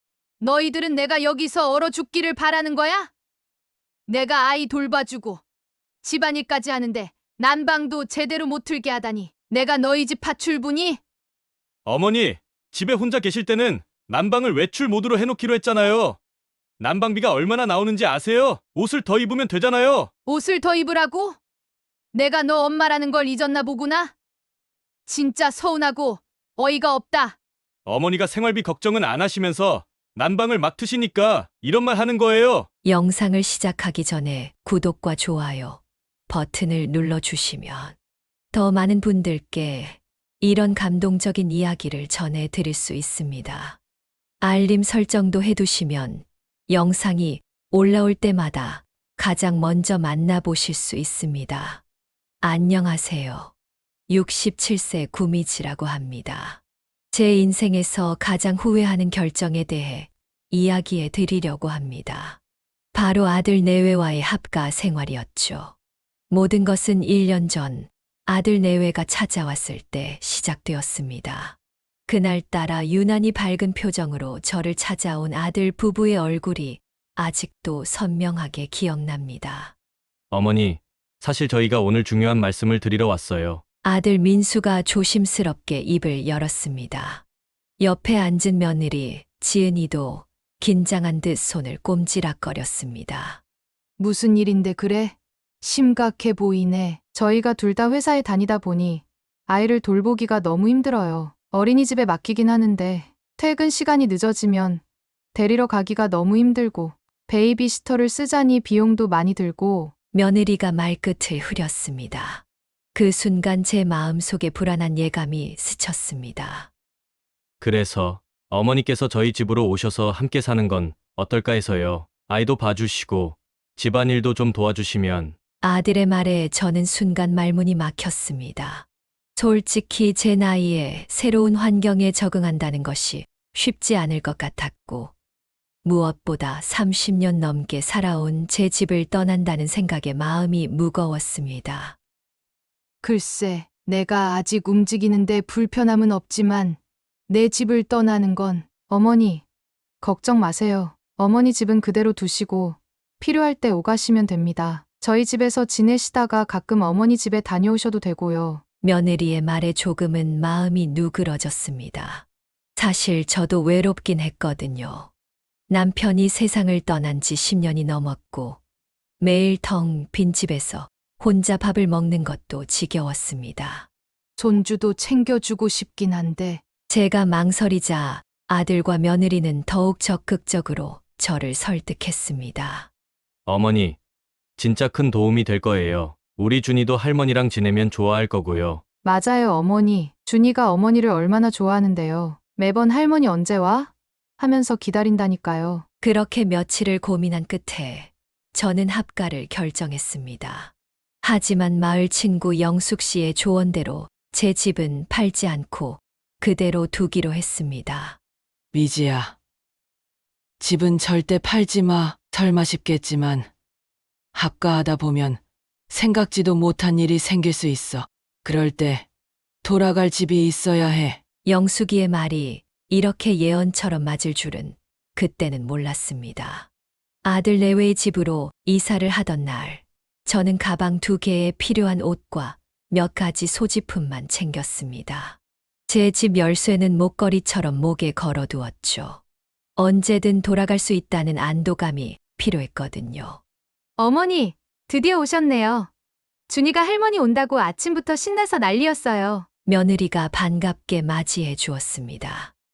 너희들은 내가 여기서 얼어 죽기를 바라는 거야? 내가 아이 돌봐주고 집안일까지 하는데 난방도 제대로 못 틀게 하다니 내가 너희 집 파출부니? 어머니, 집에 혼자 계실 때는 난방을 외출 모드로 해놓기로 했잖아요. 난방비가 얼마나 나오는지 아세요? 옷을 더 입으면 되잖아요. 옷을 더 입으라고? 내가 너 엄마라는 걸 잊었나 보구나? 진짜 서운하고 어이가 없다. 어머니가 생활비 걱정은 안 하시면서 난방을 막 트시니까 이런 말 하는 거예요. 영상을 시작하기 전에 구독과 좋아요 버튼을 눌러주시면 더 많은 분들께 이런 감동적인 이야기를 전해 드릴 수 있습니다. 알림 설정도 해두시면 영상이 올라올 때마다 가장 먼저 만나보실 수 있습니다. 안녕하세요. 67세 구미지라고 합니다. 제 인생에서 가장 후회하는 결정에 대해 이야기해 드리려고 합니다. 바로 아들 내외와의 합가 생활이었죠. 모든 것은 1년 전 아들 내외가 찾아왔을 때 시작되었습니다. 그날따라 유난히 밝은 표정으로 저를 찾아온 아들 부부의 얼굴이 아직도 선명하게 기억납니다. 어머니, 사실 저희가 오늘 중요한 말씀을 드리러 왔어요. 아들 민수가 조심스럽게 입을 열었습니다. 옆에 앉은 며느리 지은이도 긴장한 듯 손을 꼼지락거렸습니다. 무슨 일인데 그래? 심각해 보이네. 저희가 둘 다 회사에 다니다 보니 아이를 돌보기가 너무 힘들어요. 어린이집에 맡기긴 하는데 퇴근 시간이 늦어지면 데리러 가기가 너무 힘들고 베이비시터를 쓰자니 비용도 많이 들고 며느리가 말끝을 흐렸습니다. 그 순간 제 마음속에 불안한 예감이 스쳤습니다. 그래서 어머니께서 저희 집으로 오셔서 함께 사는 건 어떨까 해서요. 아이도 봐주시고 집안일도 좀 도와주시면 아들의 말에 저는 순간 말문이 막혔습니다. 솔직히 제 나이에 새로운 환경에 적응한다는 것이 쉽지 않을 것 같았고, 무엇보다 30년 넘게 살아온 제 집을 떠난다는 생각에 마음이 무거웠습니다. 글쎄, 내가 아직 움직이는데 불편함은 없지만 내 집을 떠나는 건 어머니, 걱정 마세요. 어머니 집은 그대로 두시고 필요할 때 오가시면 됩니다. 저희 집에서 지내시다가 가끔 어머니 집에 다녀오셔도 되고요. 며느리의 말에 조금은 마음이 누그러졌습니다. 사실 저도 외롭긴 했거든요. 남편이 세상을 떠난 지 10년이 넘었고, 매일 텅 빈 집에서 혼자 밥을 먹는 것도 지겨웠습니다. 손주도 챙겨주고 싶긴 한데 제가 망설이자 아들과 며느리는 더욱 적극적으로 저를 설득했습니다. 어머니, 진짜 큰 도움이 될 거예요. 우리 준이도 할머니랑 지내면 좋아할 거고요. 맞아요, 어머니. 준이가 어머니를 얼마나 좋아하는데요. 매번 할머니 언제 와? 하면서 기다린다니까요. 그렇게 며칠을 고민한 끝에 저는 합가를 결정했습니다. 하지만 마을 친구 영숙 씨의 조언대로 제 집은 팔지 않고 그대로 두기로 했습니다. 미지야. 집은 절대 팔지 마. 설마 싶겠지만 합가하다 보면 생각지도 못한 일이 생길 수 있어. 그럴 때 돌아갈 집이 있어야 해. 영숙이의 말이 이렇게 예언처럼 맞을 줄은 그때는 몰랐습니다. 아들 내외의 집으로 이사를 하던 날, 저는 가방 두 개에 필요한 옷과 몇 가지 소지품만 챙겼습니다. 제 집 열쇠는 목걸이처럼 목에 걸어두었죠. 언제든 돌아갈 수 있다는 안도감이 필요했거든요. 어머니, 드디어 오셨네요. 준이가 할머니 온다고 아침부터 신나서 난리였어요. 며느리가 반갑게 맞이해 주었습니다.